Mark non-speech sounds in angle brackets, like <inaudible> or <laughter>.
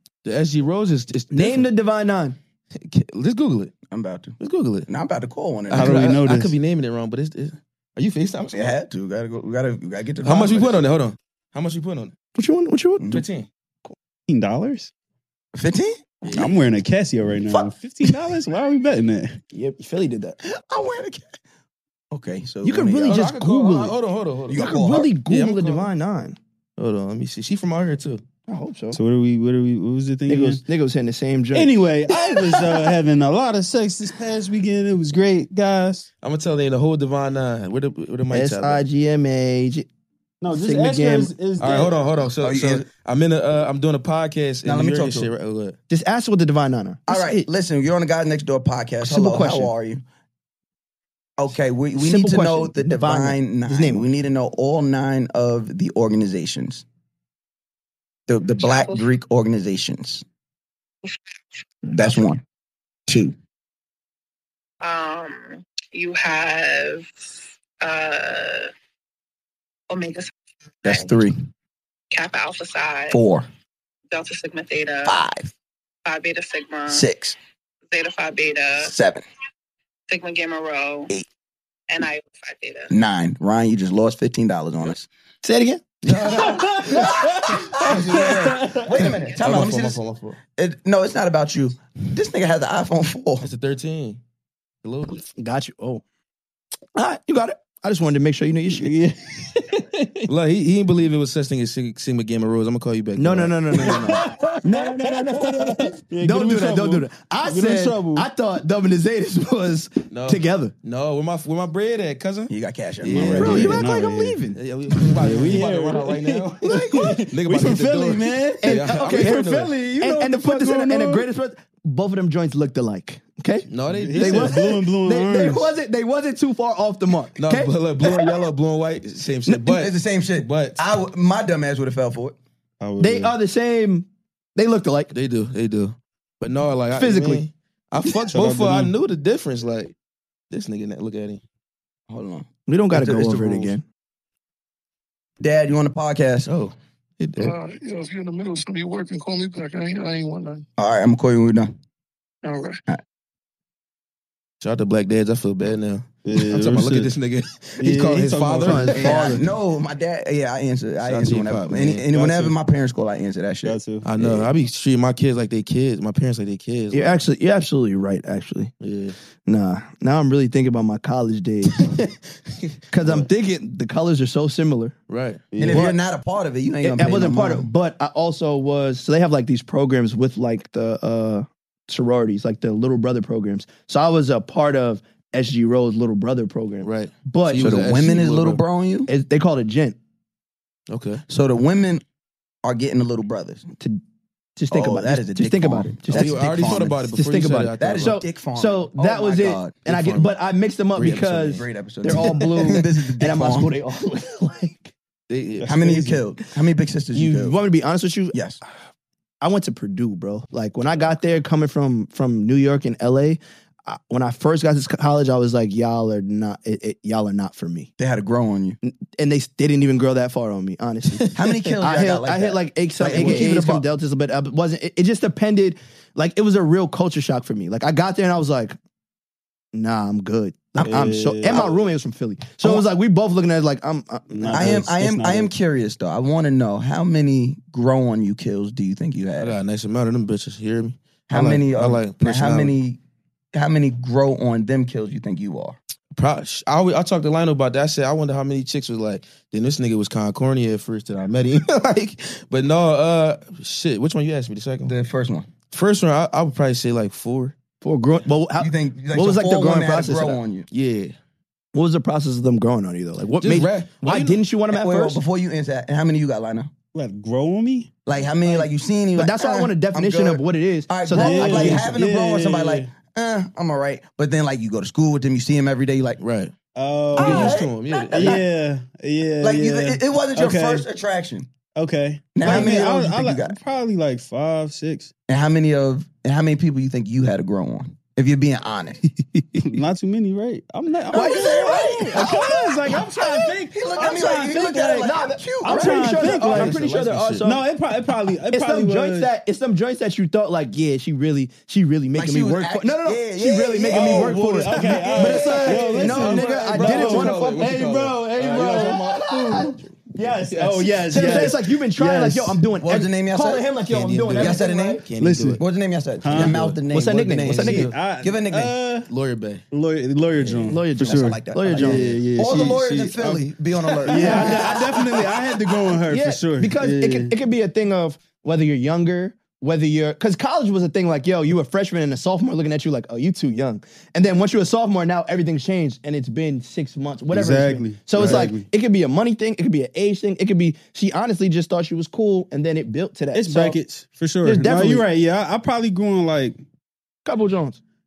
The SG Rose is, is Name the divine nine. the. Let's Google it. I'm about to. Let's Google it. Now I'm about to call one. of How them. do we I, know I, this? could be naming it wrong, but it's. it's are you FaceTime? Yeah, I had to. Gotta go. We gotta. We gotta get to. the How much we bottom of put on it? Hold on. How much we put on it? What you want? What you want? Fifteen. Fifteen dollars? this. Mm-hmm. Fifteen? I'm wearing a Casio right now. Fifteen dollars? Why are we betting that? Yep, Philly did that. I went again. Okay, so You can one of really y'all- just- I could call- Google it. Hold on, hold on, hold on. You You got could called her. really Yeah, Google I'ma the call her. divine nine. Hold on. Let me see. She from out here too. I hope so. So what are we? What are we? What was the thing? Nigga again? was, nigga was hitting the same joke. Anyway, I was uh, <laughs> having a lot of sex this past weekend. It was great, guys. I'm gonna tell you the whole Divine Nine. Where the where the mic S tab? I at? G M A G. No, just Sigma extra is, is All right, that- <laughs> hold on, hold on. So, Oh, you so answer- I'm in a uh, I'm doing a podcast. Now and let me you're talk in to shit, her. right? Look, look. Just ask what the divine nine are. All right, listen. You're on the Guys Next Door podcast. Simple Hello, question. how are you? Okay, we, we need Simple to know question. the divine Divine nine. His name. We need to know all nine of the organizations, the the Black Greek organizations. That's one, two. Um, you have uh, Omega Psi, That's three, Kappa Alpha Psi, four, Delta Sigma Theta, five, Phi Beta Sigma, six, Zeta Phi Beta, seven, Sigma Gamma Rho, Eight. and Iota Phi Theta. nine. Ryan, you just lost fifteen dollars on <laughs> us. Say it again. Oh, <laughs> Wait a minute. Time My out. Let me see fault, my this. fault, my fault. It, no, it's not about you. This nigga has an iPhone four. It's a 13. <laughs> Hello. Got you. Oh, all right, you got it. I just wanted to make sure you knew your shit. Look, he, he didn't believe it was such thing as Sig- Sigma Gamma Rose. I'm gonna call you back. No, All no, right. no, no, no, no, no. No, no, no, no, no, no, no. Yeah, <laughs> get him Don't do in that. Don't trouble. do that. I Get him in said trouble. I thought Dub and the Zetas was No. together. No, where my where my bread at, cousin? You got cash. Yeah. Yeah. Bro, yeah, you act no, like I'm yeah. leaving. Yeah, we, we about to, we about to here. run out right now. <laughs> Nigga We about to from hit the Philly, door. man. Yeah, And- I'm- I'm okay, from from Philly, you and, know and to what put the this in, fuck in the going greatest, pers- both of them joints looked alike. Okay, No, they, They they was blue and blue and they, orange. they wasn't they wasn't too far off the mark. no, okay? but look, blue and yellow, blue and white, same shit. But it's the same shit. But I w- my dumb ass would have fell for it. I would They be- are the same. They looked alike. They do, they do. But no, like I- Physically. man, I, fucked Shout out both of. to I them. knew the difference. Like this nigga, ne- look at him. Hold on. We don't got to It's the- go it's the over it rules. again. Dad, you on the podcast? Oh, he did. Uh, you know, if you're in the middle of some of your work, you call me back. I ain't, I ain't want none. All right, I'm gonna call you when we're done. All right. Shout out to Black Dads. I feel bad now. Yeah, I'm talking about, look shit. at this nigga. <laughs> Yeah, He's calling he his talking about father. calling <laughs> his And I- no, my dad. Yeah, I answer. I Shout out answer to your whenever. pop, any, man. any, Got whenever you. my parents call, I answer that shit. Got to. I know. I be treating my kids like they kids. My parents like they kids. You're actually, you're absolutely right. Actually, Yeah. nah. Now I'm really thinking about my college days <laughs> because I'm thinking the colors are so similar. Right. And if What? you're not a part of it, you ain't It, gonna. that pay wasn't no part mind. of. But I also was. So they have like these programs with like the uh sororities, like the little brother programs. So I was a part of SG Rose little brother program. Right. But So you So was the an women SG is little little bro on you. it, they called it gent. Okay. So the women are getting the little brothers. Just think Oh, about that it. is a dick Just, just think about farm. it. Just That's I think- dick already thought farming. about it before Just think you said about it. it. I That thought is about so- it. dick farming. So that Oh was my it, God. and I Dick get, farm. but I mixed them up Great episode, because Great episode. <laughs> they're all blue, this is the dick and at my farm. school they all look <laughs> like. They- How many you killed? How many big sisters you, You killed? want me to be honest with you? yes. I went to Purdue, bro. Like when I got there, coming from from New York and LA, I, when I first got to this college, I was like, y'all are not, it, it, y'all are not for me. They had to grow on you. And they, they didn't even grow that far on me, honestly. <laughs> How many kills? <laughs> I y'all hit, got like I hit that? like eight, some, Like, eight, we'll keep it eight, some above. deltas, but I wasn't. It, it just depended. Like it was a real culture shock for me. Like I got there and I was like, Nah, I'm good. I'm, I'm so. And my roommate was from Philly, so Oh. it was like we both looking at it like I'm. i Nah, I am. that's- I that's am. not I am it. curious though. I want to know how many grow on you kills do you think you I had? got a nice amount of them bitches. You hear me? How I like- many? I Are, like now, how personality. many? How many grow on them kills you think you are? Pro- sh- I, always- I talked to Lionel about that. I said, I wonder how many chicks was like, then this nigga was kind of corny at first that I met him. <laughs> like, but no, uh, shit. Which one you asked me? The second one? The first one. First one, I, I would probably say like four. for growing. Well, how, you think? Like, what was, so like, the four growing women had to process of Grow that? on you. Yeah. what was the process of them growing on you though? Like what Just made? ra- why well, you know- didn't you want them at Wait, wait, first? before you answer, that, how many you got, Lionel? What, grow on me? Like how many? Like you seen? You but like, that's why uh, I want a I'm definition of good. what it is. All right, so grow, that I like can- yeah, having to grow on yeah, somebody yeah, like, eh, I'm all right. But then like you go to school with them, you see them every day. You like, Right. Oh, Get Alright. used to 'em, Yeah. yeah, yeah. like you, yeah. it, it wasn't your Okay. first attraction. okay. Now, Like, how many man, of I, those you I think you like, got? Probably like five, six. And how many of and how many people you think you had to grow on? If you're being honest, Not too many, right? I'm not. Oh, I'm Why not- you say right? Because like <laughs> I'm trying to think. He looked at I'm me trying like- to he think, looked at it like- like, nah, that- I'm I'm pretty trying to sure think, that- oh, like- I'm pretty sure there are some. no, it probably, it probably, it it's probably some was. joints that it's some joints that you thought like yeah she really she really making she me was work act- for no no no yeah, she yeah, really yeah. making Oh, me work for it Okay, all but it's right. like Yo, listen, no bro, nigga I bro, didn't bro, want to bro, fuck what you hey call bro it? hey All bro Yes. Oh yes. See what I'm saying? yes. it's like you've been trying like yo I'm doing What was every- the name y'all calling said? him like yo I'm Can't even doing do it. Y'all said a everything name. Can't even Listen. do it. What's the name y'all said? Huh? Your mouth, the name. What's that what the nickname? What's is? that nickname? I- Give a nickname. Uh, Lawyer Bay. lawyer, lawyer John. Lawyer Mm, for Jones. sure. I like that. Lawyer I like that. Jones. Yeah, yeah, All the she- lawyers she- uh, in Philly be on <laughs> alert. Yeah, I, <laughs> de- I definitely I had to go on her yeah, for sure Because yeah. it could it could be a thing of whether you're younger, whether you're because college was a thing like, yo, you a freshman and a sophomore looking at you like, oh, you too young. And then once you're a sophomore, now everything's changed and it's been six months, whatever. it's been. Exactly. So it's Exactly. like it could be a money thing, it could be an age thing, it could be she honestly just thought she was cool and then it built to that. it's So, brackets for sure. There's no, definitely- you're right. Yeah, I, I probably grew on like Couple Jones.